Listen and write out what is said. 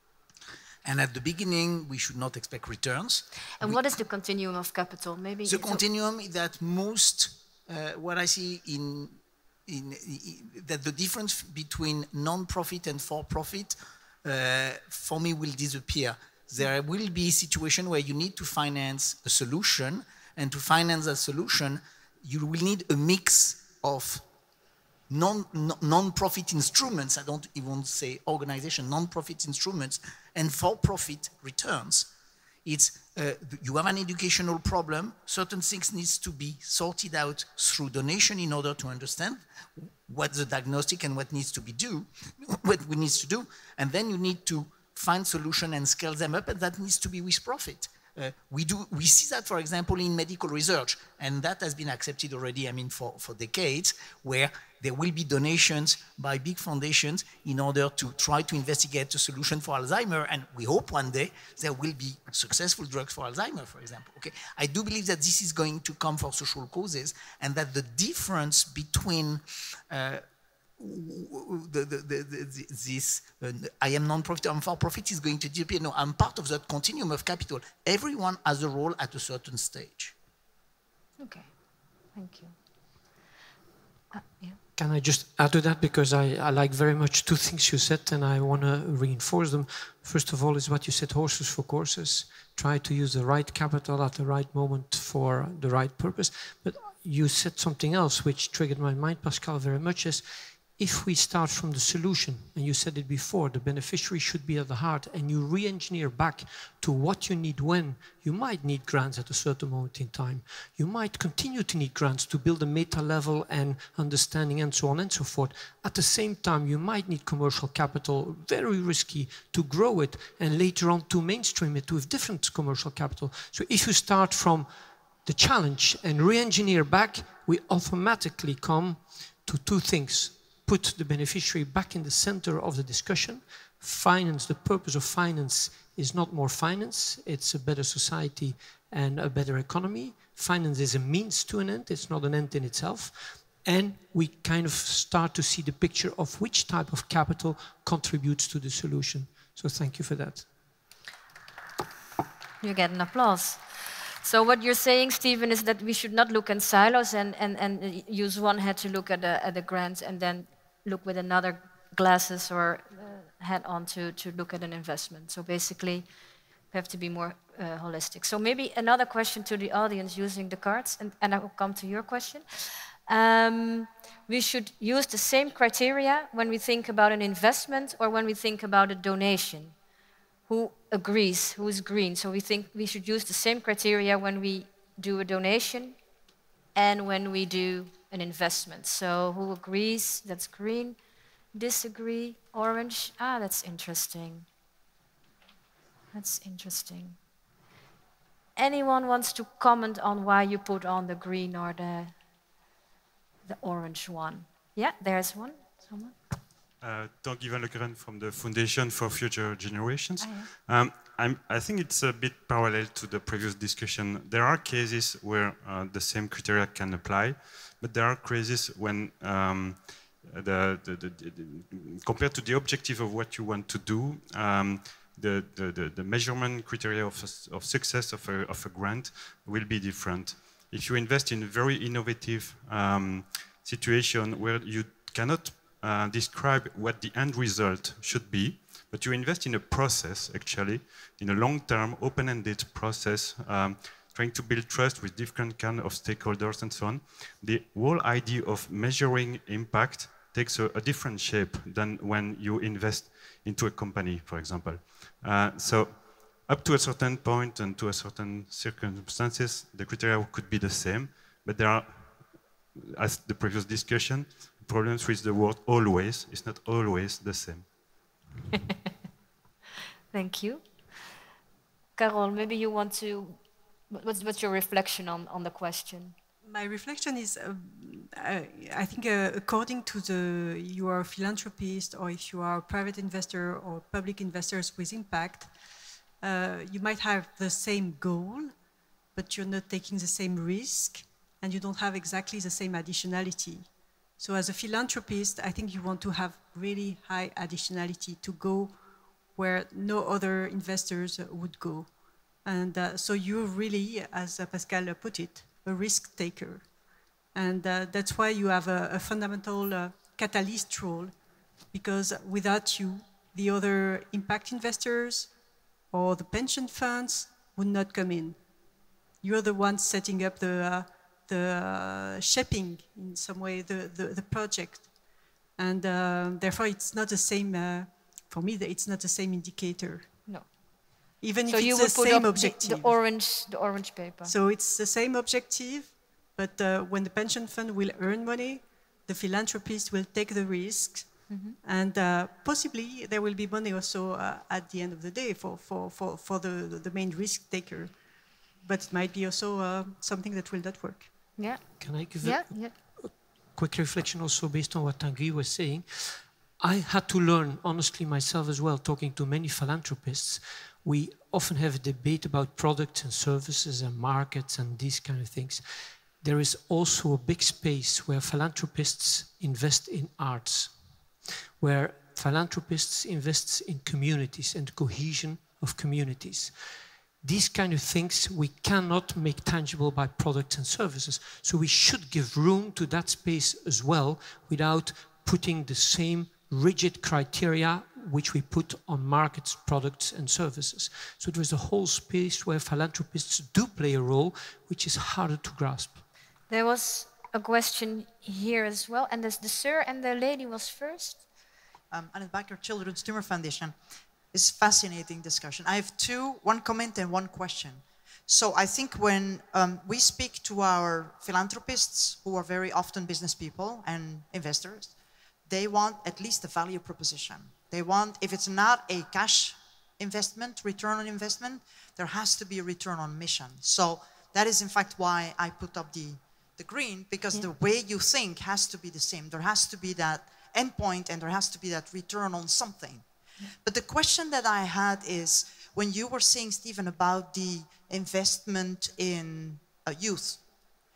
And at the beginning, we should not expect returns. And we, what is the continuum of capital? Maybe the continuum is that most, uh, what I see in, in, in, that the difference between non-profit and for-profit, uh, for me, will disappear. There will be a situation where you need to finance a solution, and to finance a solution, you will need a mix of non-profit instruments, I don't even say organization, non-profit instruments, and for-profit returns. It's, uh, you have an educational problem, certain things needs to be sorted out through donation in order to understand what the diagnostic and what needs to be do, what we need to do, and then you need to find solution and scale them up, and that needs to be with profit. Uh, we do we see that, for example, in medical research, and that has been accepted already. I mean, for for decades, where there will be donations by big foundations in order to try to investigate a solution for Alzheimer, and we hope one day there will be successful drugs for Alzheimer, for example. Okay, I do believe that this is going to come for social causes, and that the difference between uh, the, the, the, this uh, I am non-profit, I'm for-profit is going to disappear. No, I'm part of that continuum of capital. Everyone has a role at a certain stage. Okay, thank you. Can I just add to that because I, I like very much two things you said and I want to reinforce them. First of all is what you said, horses for courses. Try to use the right capital at the right moment for the right purpose. But you said something else which triggered my mind, Pascal, very much is if we start from the solution, and you said it before, the beneficiary should be at the heart, and you re-engineer back to what you need when, you might need grants at a certain moment in time. You might continue to need grants to build a meta level and understanding and so on and so forth. At the same time, you might need commercial capital, very risky, to grow it, and later on to mainstream it with different commercial capital. So if you start from the challenge and re-engineer back, we automatically come to two things put the beneficiary back in the center of the discussion. Finance, the purpose of finance is not more finance, it's a better society and a better economy. Finance is a means to an end, it's not an end in itself. And we kind of start to see the picture of which type of capital contributes to the solution. So thank you for that. You get an applause. So what you're saying, Stephen, is that we should not look in silos and, and, and use one head to look at the, at the grants and then look with another glasses or uh, hat on to, to look at an investment. So basically, we have to be more uh, holistic. So maybe another question to the audience using the cards, and, and I will come to your question. Um, we should use the same criteria when we think about an investment or when we think about a donation. Who agrees? Who is green? So we think we should use the same criteria when we do a donation and when we do an investment. So who agrees? That's green. disagree. Orange, ah, that's interesting. That's interesting. Anyone wants to comment on why you put on the green or the, the orange one? Yeah, there's one. Someone. Uh, Dag Ivan from the Foundation for Future Generations. Oh, yeah. um, i think it's a bit parallel to the previous discussion. There are cases where uh, the same criteria can apply, but there are cases when um, the, the, the, compared to the objective of what you want to do, um, the, the, measurement criteria of, of success of a, of a, grant will be different. If you invest in a very innovative um, situation where you cannot uh, describe what the end result should be, but you invest in a process, actually, in a long-term, open-ended process, um, trying to build trust with different kind of stakeholders and so on. The whole idea of measuring impact takes a, a different shape than when you invest into a company, for example. Uh, so up to a certain point and to a certain circumstances, the criteria could be the same, but there are, as the previous discussion, problems with the word always. It's not always the same. Thank you. Carol, maybe you want to, what's, what's your reflection on, on the question? My reflection is, uh, I, I think uh, according to the, you are a philanthropist or if you are a private investor or public investors with impact, uh, you might have the same goal, but you're not taking the same risk and you don't have exactly the same additionality. So as a philanthropist, I think you want to have really high additionality to go where no other investors would go. And uh, so you're really, as Pascal put it, a risk taker. And uh, that's why you have a, a fundamental uh, catalyst role, because without you, the other impact investors or the pension funds would not come in. You're the ones setting up the uh, the uh, shaping in some way the, the, the project. And uh, therefore, it's not the same, uh, for me, it's not the same indicator. No. Even so if it's the same objective. The, the, orange, the orange paper. So it's the same objective, but uh, when the pension fund will earn money, the philanthropist will take the risk, mm -hmm. and uh, possibly there will be money also uh, at the end of the day for, for, for, for the, the main risk taker. But it might be also something that will not work. Yeah. Can I give yeah, a, yeah. a quick reflection also based on what Tanguy was saying? I had to learn, honestly, myself as well, talking to many philanthropists. We often have a debate about products and services and markets and these kind of things. There is also a big space where philanthropists invest in arts, where philanthropists invest in communities and cohesion of communities these kind of things we cannot make tangible by products and services. So we should give room to that space as well without putting the same rigid criteria which we put on markets, products and services. So there is a whole space where philanthropists do play a role which is harder to grasp. There was a question here as well, and the, the sir and the lady was first. Um, Annette Bakker, Children's Tumor Foundation. It's fascinating discussion. I have two, one comment and one question. So I think when um, we speak to our philanthropists, who are very often business people and investors, they want at least a value proposition. They want, if it's not a cash investment, return on investment, there has to be a return on mission. So that is in fact why I put up the, the green, because yeah. the way you think has to be the same. There has to be that endpoint and there has to be that return on something. But the question that I had is when you were saying, Stephen, about the investment in uh, youth,